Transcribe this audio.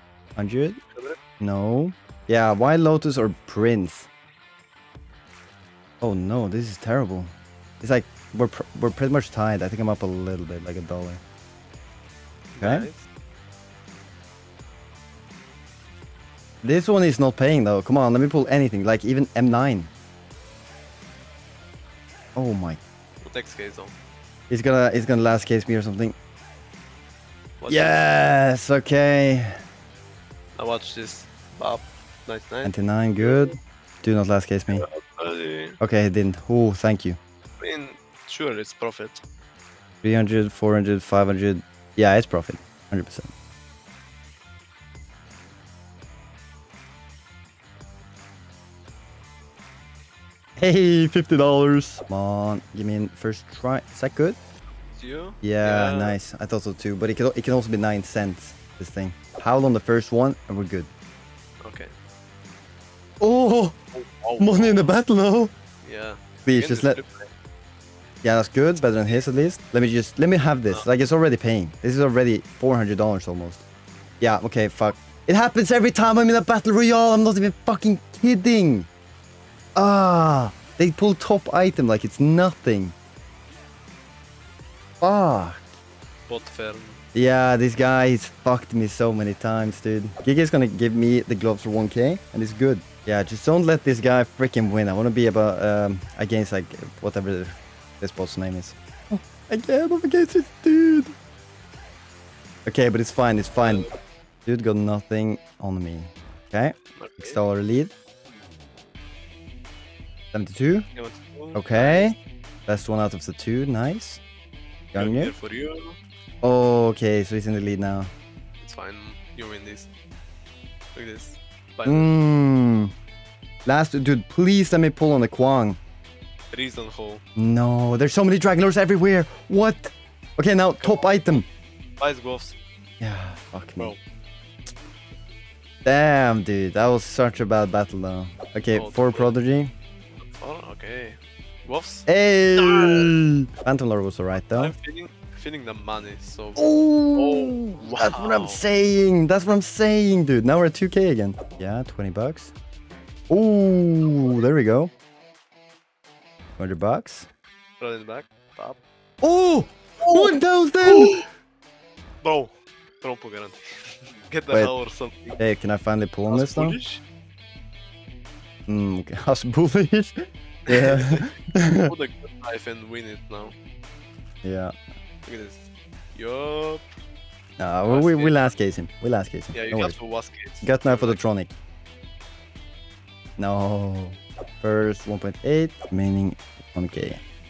100? Hundred? No. Yeah, Wild Lotus or Prince? Oh no, this is terrible. It's like, we're, pr we're pretty much tied. I think I'm up a little bit, like a dollar. Okay. Nice. This one is not paying though. Come on, let me pull anything, like even M9. Oh my. Next case though? He's gonna he's gonna last case me or something. Yes, okay. I watch this. Bob. 99. 99, good. Do not last case me. Okay, he didn't. Oh, thank you. I mean, sure, it's profit. 300, 400, 500. Yeah, it's profit. 100%. Hey, $50. Come on, give me in first try. Is that good? It's you? Yeah, Yeah. nice. I thought so too. But it can, it can also be 9 cents, this thing. Howl on the first one, and we're good. Okay. Oh, Oh, wow. money in the battle now. Yeah. Please, just let... Yeah, that's good. Better than his at least. Let me just... Let me have this. No. Like, it's already paying. This is already $400 almost. Yeah, okay, fuck. It happens every time I'm in a battle royale. I'm not even fucking kidding. Ah, they pull top item like it's nothing. Fuck. Bot firm. Yeah, this guy he's fucked me so many times, dude. Gigi's gonna give me the gloves for 1k, and it's good. Yeah, just don't let this guy freaking win. I wanna be about um against like whatever this boss's name is. Oh, again, I'm against this dude. Okay, but it's fine, it's fine. Dude got nothing on me. Okay, six Okay. dollar lead. 72. Give it to you. Okay, best one out of the two. Nice. Here for you. Okay, so he's in the lead now. It's fine. You win this. Look at this. Mmm. Last dude, please let me pull on the Kwang. Reason hole. No, there's so many Dragon Lores everywhere. What? Okay, now top item. Vice gloves. Yeah, fuck me. Bro. Damn, dude, that was such a bad battle though. Okay, Oh, four Prodigy. Oh, okay. Gloves. Hey! Phantom Lord was alright though. I'm feeling, feeling the money. So. Oh, Oh, that's what I'm saying. That's what I'm saying, dude. Now we're at 2k again. Yeah, 20 bucks. Oh, there we go. 100 bucks. Throw it back. Top. Oh! 1000! Bro. Trompo guarantee. Get the Wait. hell or something. Hey, can I finally pull on this now? Mm, okay. How's bullish? yeah. Put a good knife and win it now. yeah. Look at this. Yup. Uh, Last we, we last case him. We last case him. Yeah, you no have worries. to was case. Got knife for the Tronic. No. First 1.8, meaning 1k.